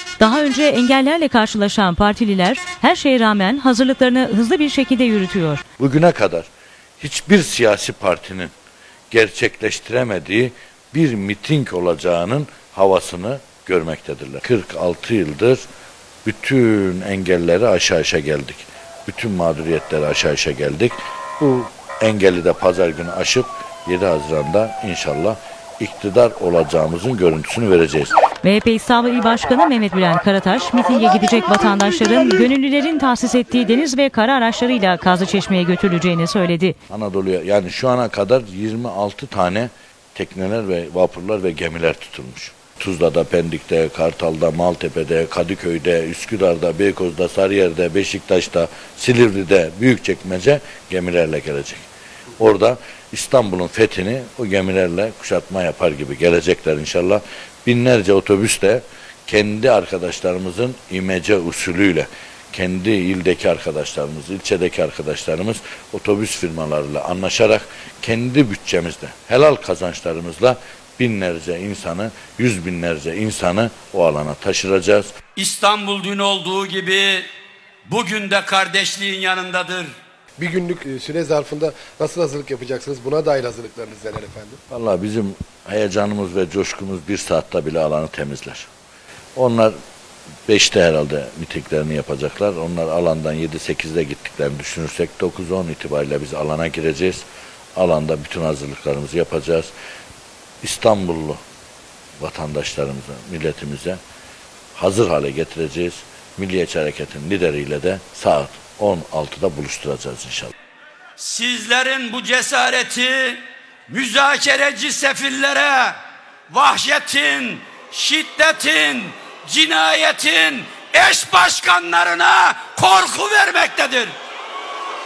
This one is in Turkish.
Daha önce engellerle karşılaşan partililer her şeye rağmen hazırlıklarını hızlı bir şekilde yürütüyor. Bugüne kadar hiçbir siyasi partinin gerçekleştiremediği bir miting olacağının havasını görmektedirler. 46 yıldır bütün engelleri aşağı aşağı geldik. Bütün mağduriyetleri aşağı aşağı geldik. Bu engeli de pazar günü aşıp 7 Haziran'da inşallah iktidar olacağımızın görüntüsünü vereceğiz. MHP İstanbul İl Başkanı Mehmet Bülent Karataş, mitinge gidecek vatandaşların gönüllülerin tahsis ettiği deniz ve kara araçlarıyla Kazlıçeşme'ye götürüleceğini söyledi. Anadolu'ya yani şu ana kadar 26 tane tekneler ve vapurlar ve gemiler tutulmuş. Tuzla'da, Pendik'te, Kartal'da, Maltepe'de, Kadıköy'de, Üsküdar'da, Beykoz'da, Sarıyer'de, Beşiktaş'ta, Silivri'de, Büyükçekmece gemilerle gelecek. Orada İstanbul'un fethini o gemilerle kuşatma yapar gibi gelecekler inşallah. Binlerce otobüs de kendi arkadaşlarımızın imece usulüyle kendi ildeki arkadaşlarımız, ilçedeki arkadaşlarımız otobüs firmalarıyla anlaşarak kendi bütçemizde, helal kazançlarımızla binlerce insanı, yüz binlerce insanı o alana taşıracağız. İstanbul dün olduğu gibi bugün de kardeşliğin yanındadır. Bir günlük e, süre zarfında nasıl hazırlık yapacaksınız? Buna dair hazırlıklarınız neler efendim? Vallahi bizim heyecanımız ve coşkumuz bir saatte bile alanı temizler. Onlar 5'te herhalde mitinglerini yapacaklar. Onlar alandan 7-8'de gittiklerini düşünürsek 9-10 itibariyle biz alana gireceğiz. Alanda bütün hazırlıklarımızı yapacağız. İstanbullu vatandaşlarımıza, milletimize hazır hale getireceğiz. Milliyetçi Hareket'in lideriyle de saat 16'da buluşturacağız inşallah. Sizlerin bu cesareti müzakereci sefillere vahşetin, şiddetin, cinayetin eş başkanlarına korku vermektedir.